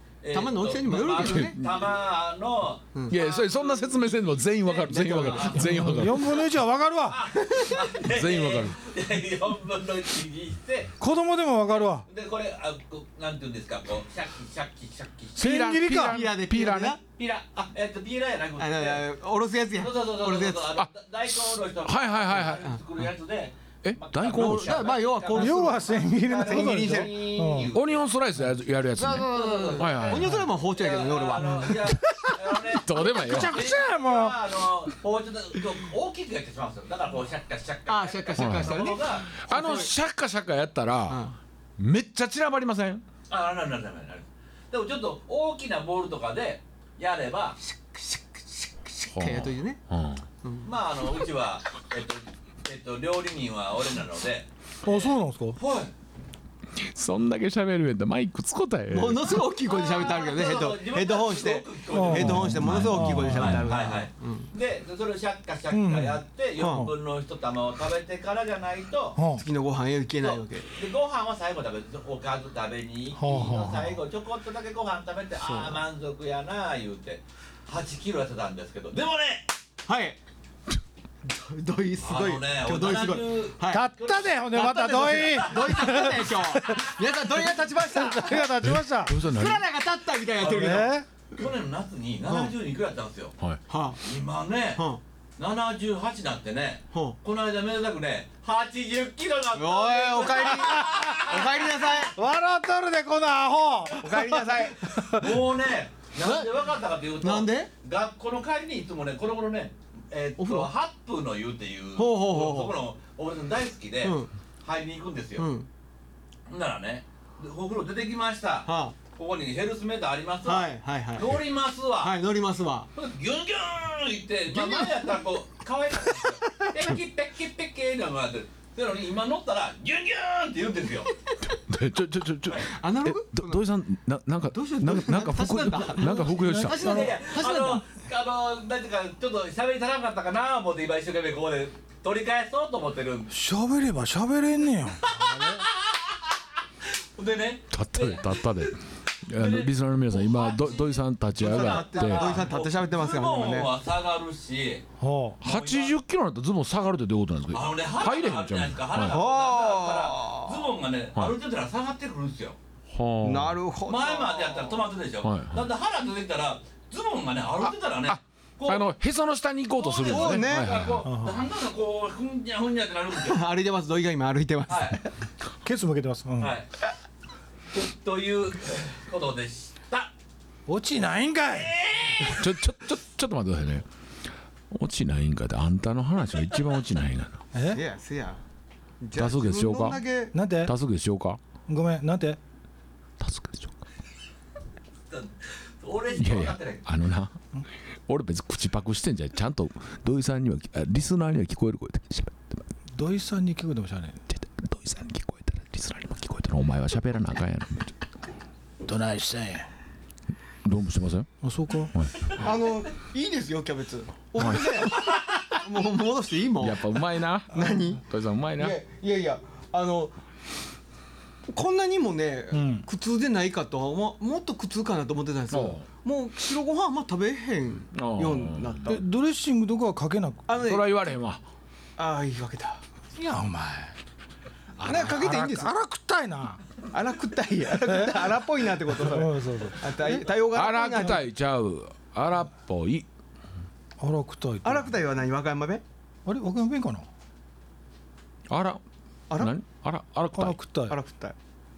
えー玉の大きさにもよるけどねまあ玉のいやそれそんな説明せんでも全員わかる全員わかる全員わかる4分の1は分かるわ全員わかるで 四分の一にして。子供でも分かるわでこれあこなんていうんですかこうシャッキシャッキシャッキ千千切りかピーラーピーラーねピラあえっとピーラーやなくあのいてやおろすやつやそうそうそうおそうろすそやうつあのあ大根おろしとかはいはいはいはい作るやつでえ大根おろしだからまあ要はこう要は千切りのこと千切りでにししてょるうんオニオンスライスやるやるやつねそうそうそうそうはいはいオニオンスライムは包丁やけどね俺あのはいやあのねどうでもいいよくちゃくちゃやもうあの包丁で大きくやってしまうんですよだからこうシャッカシャッカあシャッカシャッカしたらねああのシャッカシャッカやったらめっちゃ散らばりませんあなるなるなるなるでもちょっと大きなボールとかでやればしっかりやっといてねうんまああのうちはえっとえっと料理人は俺なのであそうなんですかはいそんだけ喋るんやったらマイク使うたらええものすごい大きい声で喋ってあるけどねヘッドヘッドホンしてうんヘッドホンしてものすごい大きい声で喋ってあるはいはいでそれをシャッカシャッカやって4分の1玉を食べてからじゃないとうん月のご飯へ行けないわけでご飯は最後食べおかず食べに行きの最後ちょこっとだけご飯食べてああ満足やなあ言うて8キロ痩せたんですけどでもねはいど土井すごいあのね今日土井すごい70はいたったでほんでまた土井土井立ったね今日皆さん土井が立ちました手が立ちましたそれク何ララが立ったみたいなやってるけどはえ去年の夏に72くらいやったんですよはいあ今ねは78なってねあはあこの間めでたくね80キロだったんですおいおかえりおかえりなさい笑っとるでこのアホおかえりなさいもうね、なんで分かったかというと、なんで学校の帰りにいつもね、この頃ね、えーっとお風呂ハップの湯っていう、ほうほうほうほうそこのおばさん大好きで、うん入りに行くんですよ。うほんん、ならね、でお風呂出てきました、はここにヘルスメーターありますあわ、はいはいはい乗りますわ、はい乗りますわギュンギュンいって、まあ、前やったらこう、可愛かったんですよ。ペッキペッキペッキってのがあって、そのに今乗ったら、ギュンギュンって言うんですよ。えちょちょちょちょアナロえグど土井さんななんかどうしたなんどうしかたなんか服足したんだなんか服用した足いしたやのいや足したんあのだあのなんていうかちょっと喋り足らなかったかな思って今一生懸命ここで取り返そうと思ってるんで喋れば喋れんねやでねたったでたったであのリスナーの皆さん今ど土井さん立ち上がって土井さん立って喋ってますからねズボ今ねンは下がるしは80キロになったらズボン下がるってどういうことなんですあかのね入腹れへがあんるじじゃんゃないですか腹がはあるからズボンがねある程度は下がってくるんですよはなるほど前までやったら止まってたでしょはいだって腹出てきたらズボンがねある程度はねあこうあのへその下に行こうとするんですねそうねはいはいはいこうだんだんこうふんにゃふんにゃってなるんですよ歩いてます土井が今歩いてますはいあケツ向けてますうんはいということでした落ちないんかいちょちょちょちょっと待ってくださいね落ちないんかってあんたの話が一番落ちないんかなせえやせやじ多数決しようか自分のだけなんて多数決しようかごめんなんて多数決しようか俺しいかやい分かやってないあのな俺別に口パクしてんじゃんちゃんと土井さんにはあリスナーには聞こえる声で喋ってもらっ土井さんに聞くでもしゃあねて土井さんに聞こえたらリスナーにも聞こえたらお前は喋らなあかんやろえどないしたんやどうもしてませんあそうかあのいいですよキャベツおすすめもう戻していいもんやっぱうまいな何土井さんうまいないやいやいやあのこんなにもね、うん苦痛でないかとは思うもっと苦痛かなと思ってたんですけどもう白ご飯あんま食べへんようになったえドレッシングとかはかけなくあのそねれは言われへんわああいいわけだいやお前あれはかけていいんですよ荒くったいな荒くった い荒くったい荒っぽいなってことそれそうそうあ対対応が荒くたいいちゃう荒っぽい荒くたい荒あくたいは何和歌山弁れ和歌山弁かな荒あら何荒荒くた荒いくたい荒くったい